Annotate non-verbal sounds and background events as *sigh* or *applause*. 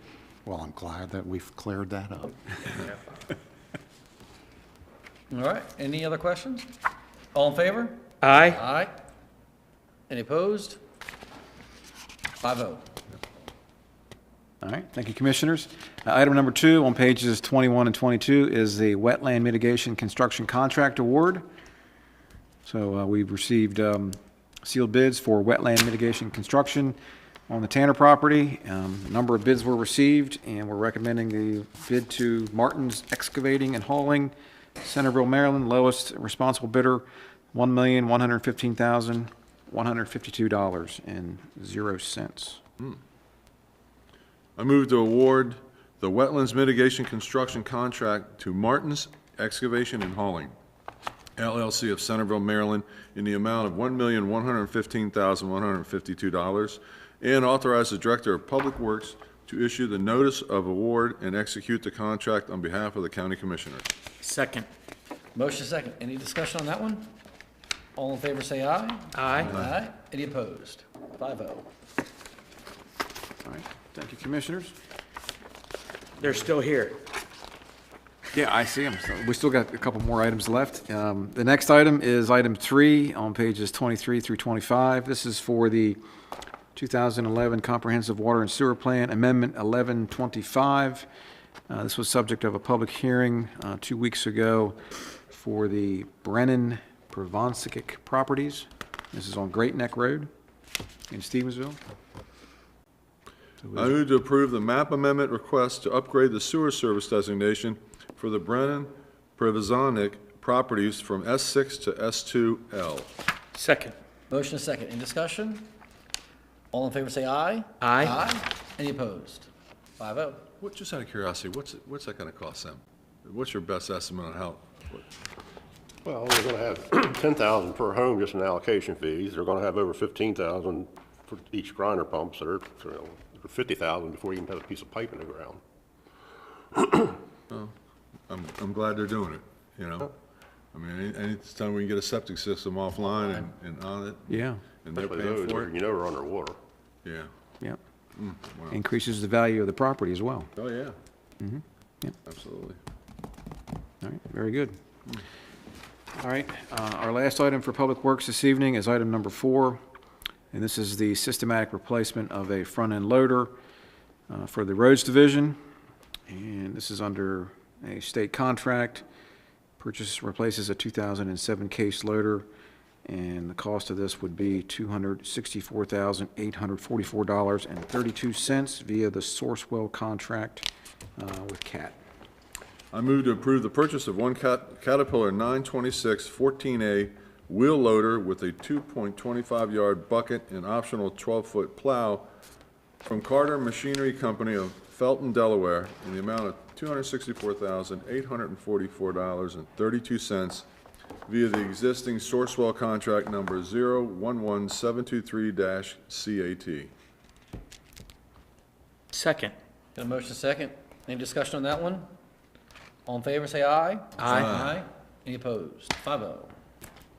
Well, I'm glad that we've cleared that up. All right, any other questions? All in favor? Aye. Aye. Any opposed? Five oh. All right, thank you, Commissioners. Uh, Item number two on pages 21 and 22 is the wetland mitigation construction contract award. So uh, we've received um, sealed bids for wetland mitigation construction on the Tanner property. Um, A number of bids were received, and we're recommending the bid to Martin's Excavating and Hauling, Centerville, Maryland, lowest responsible bidder, $1,115,152.00. I move to award the Wetlands Mitigation Construction Contract to Martin's Excavation and Hauling LLC of Centerville, Maryland, in the amount of $1,115,152, and authorize the Director of Public Works to issue the notice of award and execute the contract on behalf of the County Commissioners. Second. Motion second. Any discussion on that one? All in favor, say aye. Aye. Aye. Any opposed? Five oh. All right, thank you, Commissioners. They're still here. Yeah, I see them. We still got a couple more items left. Um, The next item is item three on pages 23 through 25. This is for the 2011 Comprehensive Water and Sewer Plan Amendment 1125. Uh, This was subject of a public hearing uh, two weeks ago for the Brennan Provonsikic properties. This is on Great Neck Road in Stevensville. I move to approve the map amendment request to upgrade the sewer service designation for the Brennan Privazanic properties from S6 to S2L. Second. Motion second. Any discussion? All in favor, say aye. Aye. Aye. Any opposed? Five oh. What, just out of curiosity, what's, what's that gonna cost them? What's your best estimate on how, what- Well, they're gonna have *clears throat* ten thousand per home just in allocation fees. They're gonna have over fifteen thousand for each grinder pump, so they're, you know, fifty thousand before you even have a piece of pipe in the ground. I'm, I'm glad they're doing it, you know? I mean, any, anytime we can get a septic system offline and, and on it, Yeah, and they're Especially those paying for where it, you know are underwater. yeah. yeah. Increases the value of the property as well. Oh, yeah. Yep. Absolutely. All right, very good. All right, uh, our last item for Public Works this evening is item number four, and this is the systematic replacement of a front-end loader uh, for the Roads Division, and this is under a state contract. Purchase replaces a 2007 case loader, and the cost of this would be $264,844.32 via the Sourcewell contract uh, with CAT. I move to approve the purchase of one Cat- Caterpillar 926 14A wheel loader with a 2.25 yard bucket and optional 12 foot plow from Carter Machinery Company of Felton, Delaware, in the amount of $264,844.32 via the existing Sourcewell contract number 011723-CAT. Second. Got a motion second. Any discussion on that one? All in favor, say aye. Aye. Aye. Any opposed? Five oh.